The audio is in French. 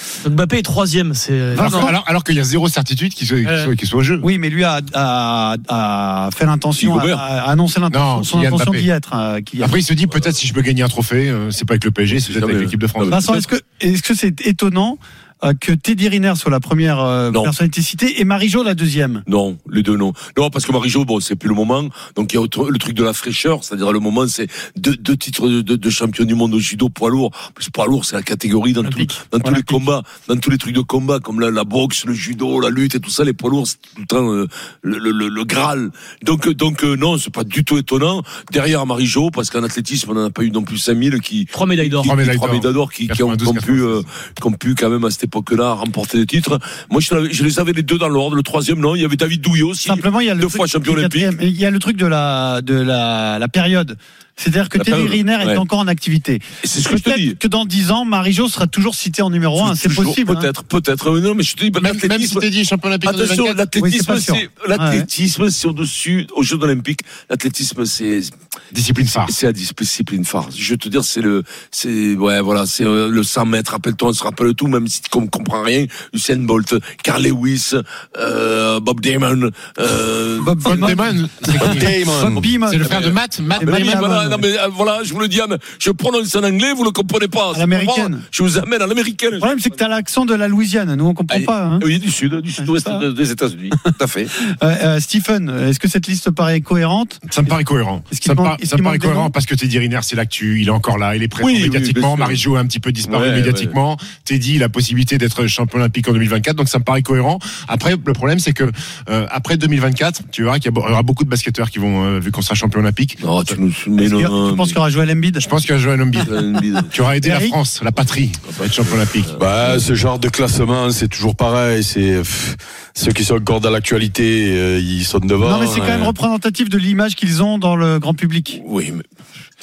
Donc Mbappé est troisième. C'est euh, Vincent. Alors, alors, alors qu'il y a zéro certitude qu'il soit, qu'il Ouais. soit, qu'il soit au jeu. Mhm. Oui, mais lui a, a- a fait l'intention, Rudy a, Gobert. a annoncé l'intention, Non, son Kylian intention Mbappé. d'y être. euh, Kylian. Après, il se dit peut-être si je peux gagner un trophée, euh, c'est pas avec le PSG, c'est C'est peut-être avec jamais- l'équipe de France. Non, Vincent, est-ce que est-ce que c'est étonnant euh, que Teddy Riner soit la première euh, Non. personnalité citée et Marie-Jo la deuxième Non, les deux non. Non, parce que Marie-Jo, bon, c'est plus le moment. Donc il y a autre- le truc de la fraîcheur, c'est-à-dire le moment, c'est deux, deux titres de, de- de champion du monde au judo poids lourd. Parce que poids lourd, c'est la catégorie dans, tout- Olympique. dans tous les Olympique. combats, dans tous les trucs de combat, comme la, la boxe, le judo, la lutte et tout ça. Les poids lourds, c'est tout le temps euh, le, le- le- le graal. Donc euh, donc euh, non, c'est pas du tout étonnant. Derrière Marie-Jo, parce qu'en athlétisme, on n'en a pas eu non plus 5000 qui trois médailles d'or. qui- Trois qui- médailles trois d'or. médailles d'or qui, qui ont, qui ont 92, pu, euh, qui ont pu quand même à cette époque-là remporter des titres. Moi, je, l'avais- je les avais les deux dans l'ordre. Le troisième, non, il y avait David Douillet aussi. Simplement, il y a le deux truc fois champion du quatrième. Et Il y a le truc de la de la, la période. C'est-à-dire que La Teddy période, Riner est ouais. encore en activité. Et c'est ce que je te Peut-être dis. que dans 10 ans, Marie-Jo sera toujours citée en numéro 1. C'est Toujours, possible. hein. Peut-être, peut-être. Mais Non, mais je te dis, bah, Même, même si l'athlétisme. t'es dit champion olympique en Attention, 2024, Oui, c'est l'athlétisme, pas sûr. c'est, l'athlétisme, c'est au-dessus, aux Jeux Olympiques, l'athlétisme, c'est, discipline Ah. phare. c'est la discipline phare. Je veux te dire, c'est le, c'est, ouais, voilà, c'est euh, le 100 mètres, rappelle-toi, on se rappelle tout, même si tu ne comprends rien, Usain Bolt, Carl Lewis, euh, Bob Damon, euh, Bob Paul Beamon. Damon, c'est Bob qui Damon. Bob Beamon. C'est le frère de Matt, Matt Et Ah, Matt mais Damon. Damon. voilà, non, mais, euh, voilà, je vous le dis, ah, mais je prononce en anglais, vous le comprenez pas. c'est l'américaine. pas grave. Je vous amène à l'américaine. Le problème, c'est que tu as l'accent de la Louisiane. Nous, on comprend Ah, pas. hein. Oui, du sud, du sud-ouest ça. de- des États-Unis. Tout à fait. Euh, euh, Stephen, est-ce que cette liste paraît cohérente Ça me paraît cohérent. Est-ce qu'il Ça me, manque- paraît- est-ce ça me qu'il paraît manque des noms cohérent parce que Teddy Riner, c'est l'actu, il est encore là, il est présent Oui, oui, bien médiatiquement. sûr. Marie-Jo a un petit peu disparu Ouais, médiatiquement. Teddy, il a possibilité d'être champion olympique en 2024, donc ça me paraît cohérent. Après, le problème, c'est que euh, après 2024, tu verras qu'il y a- il y aura beaucoup de basketteurs qui vont, euh, vu qu'on sera champion olympique. Non, tu nous mets Est-ce que- non, Tu penses qu'il y aura Joel Embiid Je pense qu'il y a Joël Embiid. que. Tu auras aidé la Eric France, la patrie, à être champion olympique. euh, Bah, ce genre de classement, c'est toujours pareil. C'est pff, ceux qui sont encore dans l'actualité, euh, ils sont devant. Non, mais c'est quand même Euh, représentatif de l'image qu'ils ont dans le grand public. Oui, mais.